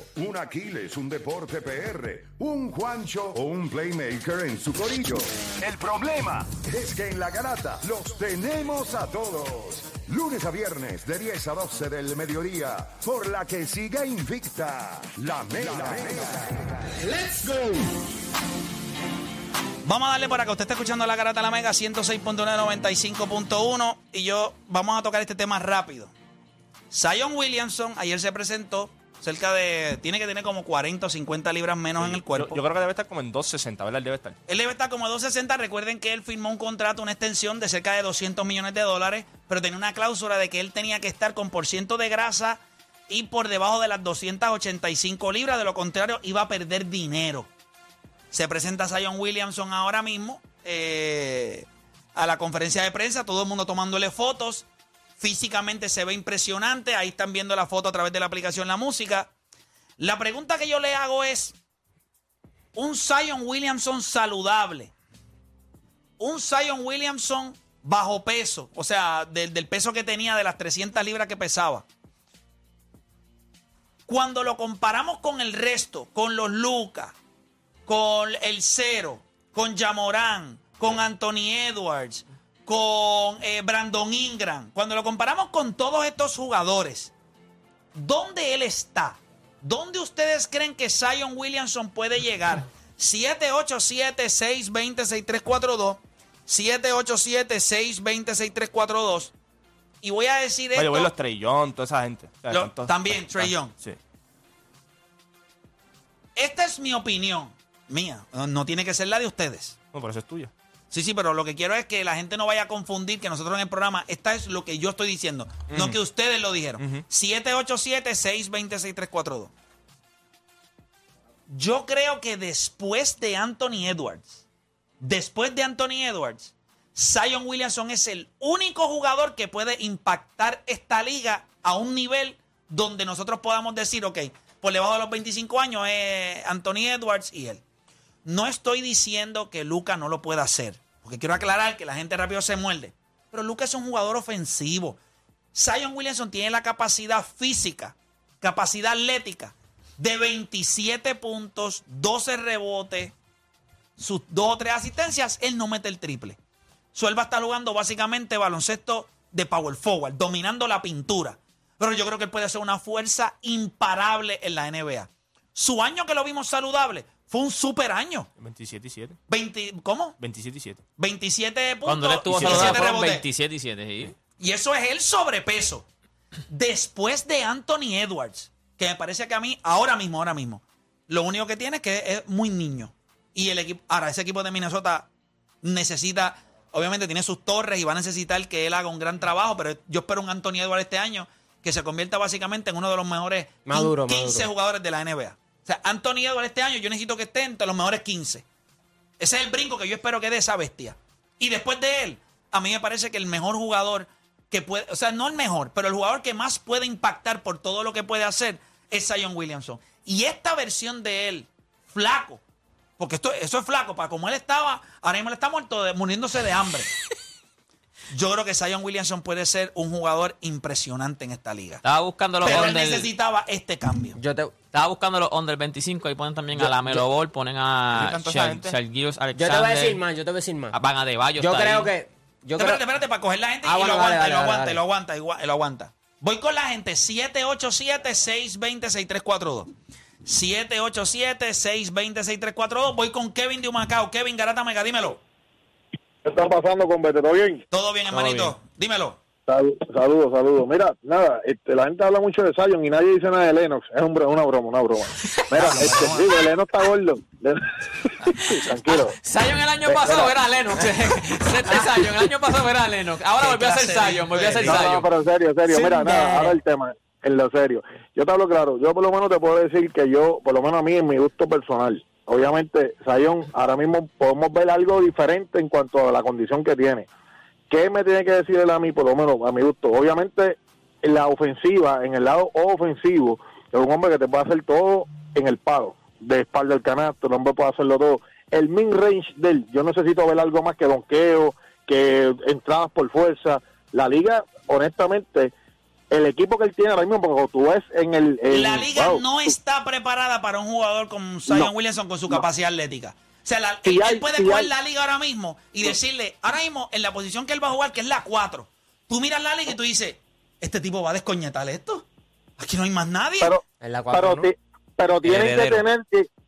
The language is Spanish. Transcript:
Un Aquiles, un Deporte PR, un Juancho o un Playmaker en su corillo. El problema es que en la garata los tenemos a todos. Lunes a viernes de 10 a 12 del mediodía, por la que siga invicta la mega. Let's go. Vamos a darle por acá. Usted está escuchando La Garata de La Mega 106.995.1 y yo vamos a tocar este tema rápido. Zion Williamson ayer se presentó cerca de... Tiene que tener como 40 o 50 libras menos en el cuerpo. Yo, yo creo que debe estar como en 260, ¿verdad? Él debe estar. Él debe estar como 260. Recuerden que él firmó un contrato, una extensión de cerca de 200 millones de dólares, pero tenía una cláusula de que él tenía que estar con por ciento de grasa y por debajo de las 285 libras. De lo contrario, iba a perder dinero. Se presenta Zion Williamson ahora mismo eh, a la conferencia de prensa, todo el mundo tomándole fotos. Físicamente se ve impresionante. Ahí están viendo la foto a través de la aplicación La Música. La pregunta que yo le hago es: un Zion Williamson saludable, un Zion Williamson bajo peso, o sea, del, del peso que tenía de las 300 libras que pesaba. Cuando lo comparamos con el resto, con los Lucas, con el Cero, con Jamorán, con Anthony Edwards, con eh, Brandon Ingram, cuando lo comparamos con todos estos jugadores, ¿dónde él está? ¿Dónde ustedes creen que Zion Williamson puede llegar? 787-620-6342. 787-620-6342. Y voy a decir Vaya, voy esto- los Trellón, toda esa gente. O sea, Lo- tantos- también, Trey Ah, Young. Sí. Esta es mi opinión. Mía. No- No tiene que ser la de ustedes. No, pero eso es tuyo. Sí, sí, pero lo que quiero es que la gente no vaya a confundir que nosotros en el programa, esta es lo que yo estoy diciendo, no que ustedes lo dijeron. 787-620-6342. Yo creo que después de Anthony Edwards, después de Anthony Edwards, Zion Williamson es el único jugador que puede impactar esta liga a un nivel donde nosotros podamos decir, ok, por debajo de los 25 años es Anthony Edwards y él. No estoy diciendo que Luca no lo pueda hacer, porque quiero aclarar que la gente rápido se muerde. Pero Luca es un jugador ofensivo. Zion Williamson tiene la capacidad física, capacidad atlética de 27 puntos, 12 rebotes, sus dos o tres asistencias. Él no mete el triple. So, él va a estar jugando básicamente baloncesto de power forward, dominando la pintura. Pero yo creo que él puede ser una fuerza imparable en la NBA. Su año que lo vimos saludable fue un super año. 27 y 7. 20, ¿Cómo? 27 y 7. 27 puntos. Cuando él estuvo 17 saludable fueron rebotes. 27 y 7, sí. Y eso es el sobrepeso. Después de Anthony Edwards, que me parece que a mí, ahora mismo, ahora mismo, lo único que tiene es que es muy niño. Y el equipo, ahora ese equipo de Minnesota necesita, obviamente tiene sus torres y va a necesitar que él haga un gran trabajo, pero yo espero un Anthony Edwards este año que se convierta básicamente en uno de los mejores Maduro, 15 maduro. jugadores de la NBA. O sea, Anthony Edwards este año yo necesito que esté entre los mejores 15. Ese es el brinco que yo espero que dé esa bestia. Y después de él, a mí me parece que el mejor jugador que puede, o sea, no el mejor, pero el jugador que más puede impactar por todo lo que puede hacer es Zion Williamson. Y esta versión de él, flaco, porque esto, eso es flaco, para como él estaba, ahora mismo él está muerto, de- muriéndose de hambre. Yo creo que Zion Williamson puede ser un jugador impresionante en esta liga. Estaba buscando los Pero él under. necesitaba este cambio. Yo te, Estaba buscando los under 25. Ahí ponen también a la Melo Ball, ponen ¿Qué a tanto esa gente? Sergius yo Alexander. te voy a decir más, yo te voy a decir más. a Van Adebayo Yo está creo ahí. que. Yo creo, espérate, espérate, para coger la gente Ah, y, bueno, lo aguanta, dale, y lo dale, aguanta, dale. y lo aguanta, y lo aguanta, y lo aguanta. Voy con la gente, 787-620-6342. 787-620-6342. Voy con Kevin de Humacao. Kevin Garata Mega, dímelo. ¿Qué está pasando con Vete? ¿Todo bien? Todo bien, hermanito. Dímelo. Saludos, saludos. Mira, nada, este, la gente habla mucho de Zion y nadie dice nada de Lennox. Es un bro- una broma, una broma. Mira, este, digo, Lennox está gordo. Len- Tranquilo. Zion el año pasado era Lennox. Este Ah. Zion el año pasado era Lennox. Ahora Qué volvió a ser clase de Zion, volvió a ser infeliz. No, no, Zion. pero en serio, en serio. Mira, nada, ahora el tema. en lo serio. Yo te hablo claro, yo por lo menos te puedo decir que yo, por lo menos a mí, en mi gusto personal, obviamente, Sayón, ahora mismo podemos ver algo diferente en cuanto a la condición que tiene. ¿Qué me tiene que decir él a mí, por lo menos a mi gusto? Obviamente, en la ofensiva, en el lado ofensivo, es un hombre que te puede hacer todo en el palo, de espalda al canasto, el hombre puede hacerlo todo. El min range de él, yo necesito ver algo más que donqueo, que entradas por fuerza. La liga, honestamente, el equipo que él tiene ahora mismo, porque tú ves en el... en- La liga Eh, wow, no tú- está preparada para un jugador como Zion No, Williamson con su no. capacidad atlética. O sea, la- Si él, hay- él puede si jugar hay- la liga ahora mismo y decirle, ahora mismo, en la posición que él va a jugar, que es la 4, tú miras la liga y tú dices, este tipo va a descoñetar esto. Aquí no hay más nadie. pero, En la cuatro, pero, ¿no? ti- pero tienen que heredero. tener que-